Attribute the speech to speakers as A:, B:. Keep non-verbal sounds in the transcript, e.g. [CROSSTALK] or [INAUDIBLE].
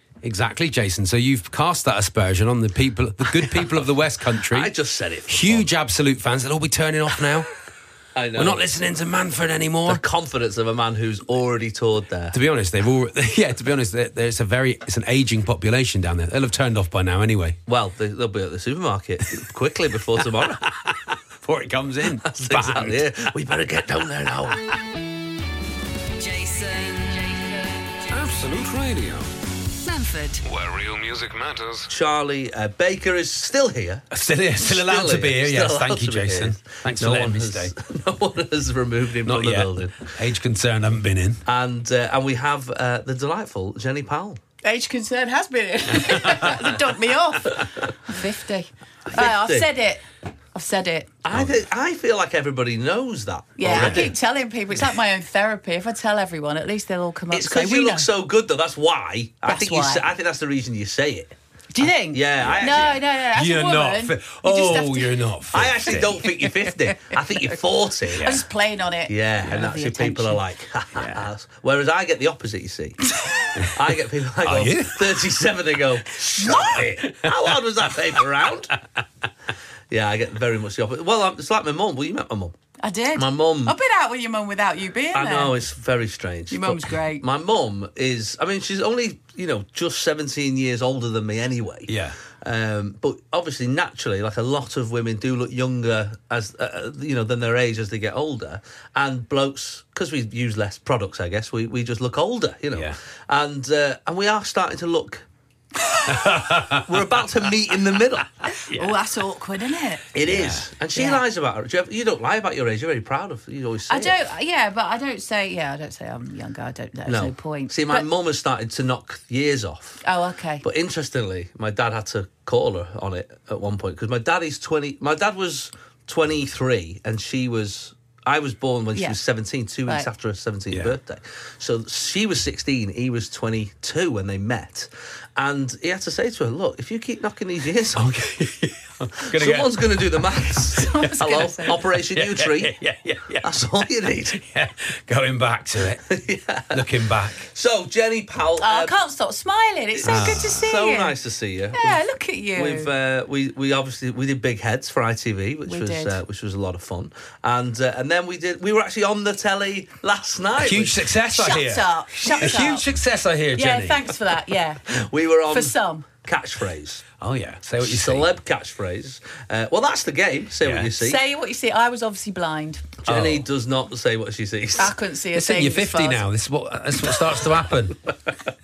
A: exactly, Jason. So you've cast that aspersion on the people, the good people of the West Country.
B: [LAUGHS] I just said it. For
A: Huge absolute fans. They'll all be turning off
B: [LAUGHS]
A: now.
B: fun. I know.
A: We're not listening to Manfred anymore.
B: The confidence of a man who's already toured there.
A: to be honest, they've all [LAUGHS] yeah. To be honest, there- there's a very it's an aging population down there. They'll have turned off by now anyway.
B: Well, they, they'll be at the supermarket quickly before tomorrow.
A: Before it comes in,
B: [LAUGHS] That's
A: [LAUGHS]
B: exactly
A: Banned.
B: it. We better get down there now.
C: Jason. Jason.
D: Absolute Radio.
C: Manford.
D: Where real music matters.
B: Charlie uh, Baker is still here.
A: Still, here, still allowed to be here.
B: Still
A: Yes,
B: allowed
A: thank you,
B: to be
A: Jason.
B: here.
A: Thanks
B: No
A: for letting
B: one
A: me
B: has-
A: stay.
B: [LAUGHS] No one has removed him
A: Not
B: from the
A: yet.
B: building.
A: Age concern, haven't been in.
B: And uh, and we have uh, the delightful Jenny Powell.
E: Age concern has been
B: [LAUGHS]
E: it. they dumped me off. 50. Oh, I've
B: 50.
E: said it. I've said it.
A: Oh.
B: I thi- I feel like everybody knows that.
E: Yeah, I
B: already.
E: keep telling people. It's like my own therapy. If I tell everyone, at least they'll all come up
B: It's
E: and
B: because
E: say,
B: you
E: we
B: look
E: know.
B: so good though. That's why. I
E: That's
B: think you.
E: why.
B: Say, I think that's the reason you say it.
E: Do you think?
B: Ah, Yeah, I
E: no,
B: actually-
E: no, no. As
A: you're
E: a woman,
A: not.
E: you
A: Fi-
E: just have
A: oh,
E: to-
A: you're not. 50.
B: I actually don't think you're fifty. I think you're
E: [LAUGHS]
B: forty.
E: I'm just playing on it.
B: Yeah, and
E: Love the
B: actually people are
E: attention.
B: like, [LAUGHS] whereas I get the opposite. You
E: [LAUGHS]
B: see, I get people like
A: Are you?
B: thirty-seven. They go, stop it! How hard was that paper round? [LAUGHS] yeah, I get very much the opposite. Well, I'm- it's like my mum. Well, you met my mum.
E: I did.
B: My mum-
E: I've been out with your mum without you being
B: I
E: there.
B: know it's very strange.
E: Your
B: but
E: mum's great.
B: My mum is. I mean, she's only you know just seventeen years older than me anyway. [LAUGHS]
A: Yeah.
B: Um, but obviously, naturally, like a lot of women do look younger as uh, uh, you know than their age as they get older, and blokes because we use less products, I guess we, we just look older, you know,
A: Yeah.
B: and uh, and we are starting to look. [LAUGHS] We're about to meet in the middle.
E: Oh, that's awkward, isn't it?
B: It is, and she
E: Yeah.
B: lies about her. Do you, ever- you don't lie about your age. You're very proud of. You always. Say
E: I
B: it.
E: don't, yeah, but I don't say, yeah, I don't say I'm younger. I don't, there's no, point.
B: See, my
E: But-
B: mum has started to knock years off.
E: Oh, okay.
B: But interestingly, my dad had to call her on it at one point because my dad is twenty. My dad was twenty three, and she was. I was born when she
E: Yeah.
B: was seventeen, two weeks
E: Right.
B: after her seventeenth
A: Yeah.
B: birthday. So she was sixteen, he was twenty two when they met, And he had to say to her, "Look, if you keep knocking these ears off,
A: [LAUGHS] Gonna get-
B: someone's going to
A: [LAUGHS]
B: do the maths.
E: Someone's
B: Hello,
E: gonna say-
B: Operation U Tree.
A: Yeah, yeah, yeah.
B: That's all you need."
A: yeah. Going back to it.
B: [LAUGHS]
A: Looking back.
B: So Jenny Powell,
E: Oh,
B: uh, Ah,
E: I can't stop smiling. It's so good to see
B: so
E: you.
B: nice to see you.
E: Yeah, look at you.
B: We've uh, we we obviously we did Big Heads for ITV, which
E: We
B: was
E: did.
B: uh, which was a lot of fun, and uh, and then we did we were actually on the telly last night.
A: Huge
B: which-
A: success, I
E: Shut
A: hear.
E: up, shut
A: a
E: up.
A: huge success, I hear,
E: yeah,
A: Jenny.
E: thanks for
A: [LAUGHS]
E: that. Yeah,
B: We were on
E: for some.
B: catchphrase,
A: Oh, yeah. Say what you see.
B: celeb catchphrase. Uh, well, that's the game. Say
A: Yeah. Oh.
B: what you see.
E: Say what you see. I was obviously blind.
B: Jenny does not say what she sees.
E: I couldn't see a
A: Listen,
E: thing.
A: you're
E: as
A: 50
E: far as-
A: now. This is what, this is what starts to happen.